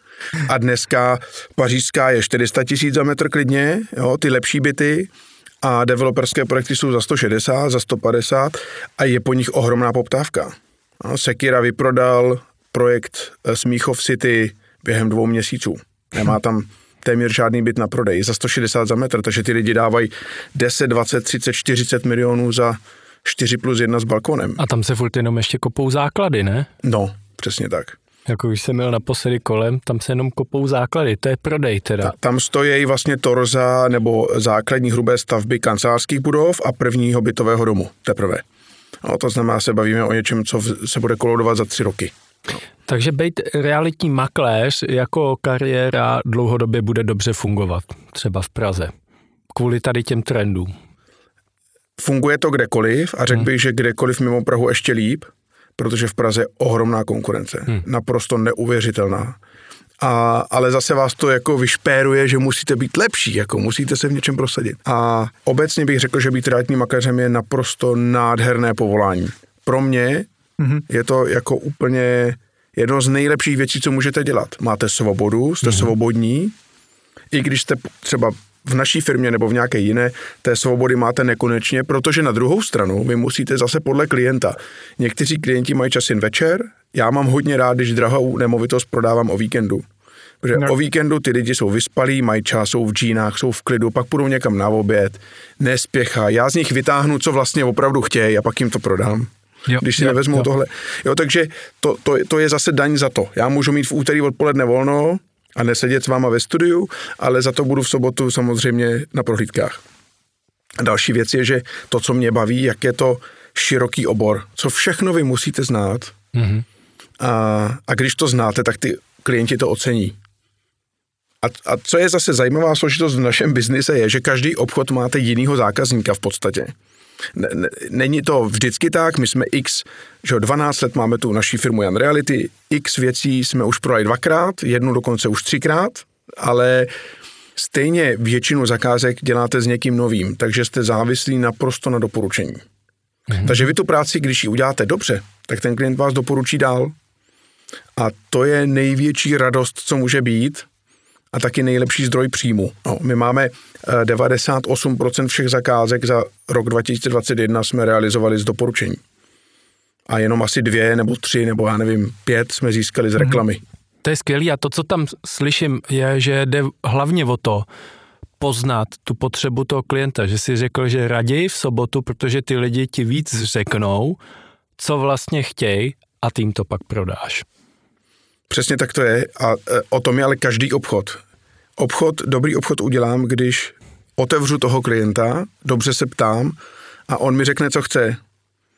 A dneska pařížská je 400 tisíc za metr klidně, jo, ty lepší byty, a developerské projekty jsou za 160, za 150 a je po nich ohromná poptávka. No, Sekira vyprodal projekt Smíchov City během dvou měsíců. Nemá tam téměř žádný byt na prodej za 160 za metr, takže ty lidi dávají 10, 20, 30, 40 milionů za 4 plus 1 s balkonem. A tam se furt jenom ještě kopou základy, ne? No, přesně tak. Jako když jsem měl naposledy kolem, tam se jenom kopou základy, to je prodej teda. Ta, tam stojí vlastně torza nebo základní hrubé stavby kancelářských budov a prvního bytového domu teprve. No, to znamená, se bavíme o něčem, co se bude kolodovat za tři roky. Takže být realitní makléř jako kariéra dlouhodobě bude dobře fungovat, třeba v Praze, kvůli tady těm trendům. Funguje to kdekoliv a řekl hmm. bych, že kdekoliv mimo Prahu ještě líp, protože v Praze je ohromná konkurence, hmm. naprosto neuvěřitelná. A, ale zase vás to jako vyšpéruje, že musíte být lepší, jako musíte se v něčem prosadit. A obecně bych řekl, že být realitním makléřem je naprosto nádherné povolání. Pro mě mm-hmm. je to jako úplně jedno z nejlepších věcí, co můžete dělat. Máte svobodu, jste mm-hmm. svobodní, i když jste třeba v naší firmě nebo v nějaké jiné, té svobody máte nekonečně, protože na druhou stranu vy musíte zase podle klienta. Někteří klienti mají čas jen večer, já mám hodně rád, když drahou nemovitost prodávám o víkendu. Protože no. o víkendu ty lidi jsou vyspalí, mají čas, jsou v džínách, jsou v klidu, pak půjdou někam na oběd, nespěchá. Já z nich vytáhnu, co vlastně opravdu chtějí a pak jim to prodám jo, když si jo, nevezmou jo. tohle. Jo, takže to, to, to je zase daň za to. Já můžu mít v úterý odpoledne volno a nesedět s váma ve studiu, ale za to budu v sobotu samozřejmě na prohlídkách. A další věc je, že to, co mě baví, jak je to široký obor, co všechno vy musíte znát. Mm-hmm. A, a když to znáte, tak ty klienti to ocení. A, a co je zase zajímavá složitost v našem biznise je, že každý obchod máte jinýho zákazníka v podstatě není to vždycky tak, my jsme x, že 12 let máme tu naší firmu Jan Reality, x věcí jsme už prodali dvakrát, jednu dokonce už třikrát, ale stejně většinu zakázek děláte s někým novým, takže jste závislí naprosto na doporučení. Mhm. Takže vy tu práci, když ji uděláte dobře, tak ten klient vás doporučí dál. A to je největší radost, co může být, a taky nejlepší zdroj příjmu. No, my máme 98% eh, všech zakázek za rok 2021 jsme realizovali z doporučení. A jenom asi dvě nebo tři nebo já nevím, pět jsme získali z mhm. reklamy. To je skvělé a to, co tam slyším, je, že jde hlavně o to, poznat tu potřebu toho klienta, že si řekl, že raději v sobotu, protože ty lidi ti víc řeknou, co vlastně chtějí a tím to pak prodáš. Přesně tak to je a e, o tom je ale každý obchod. Obchod, dobrý obchod udělám, když otevřu toho klienta, dobře se ptám a on mi řekne, co chce.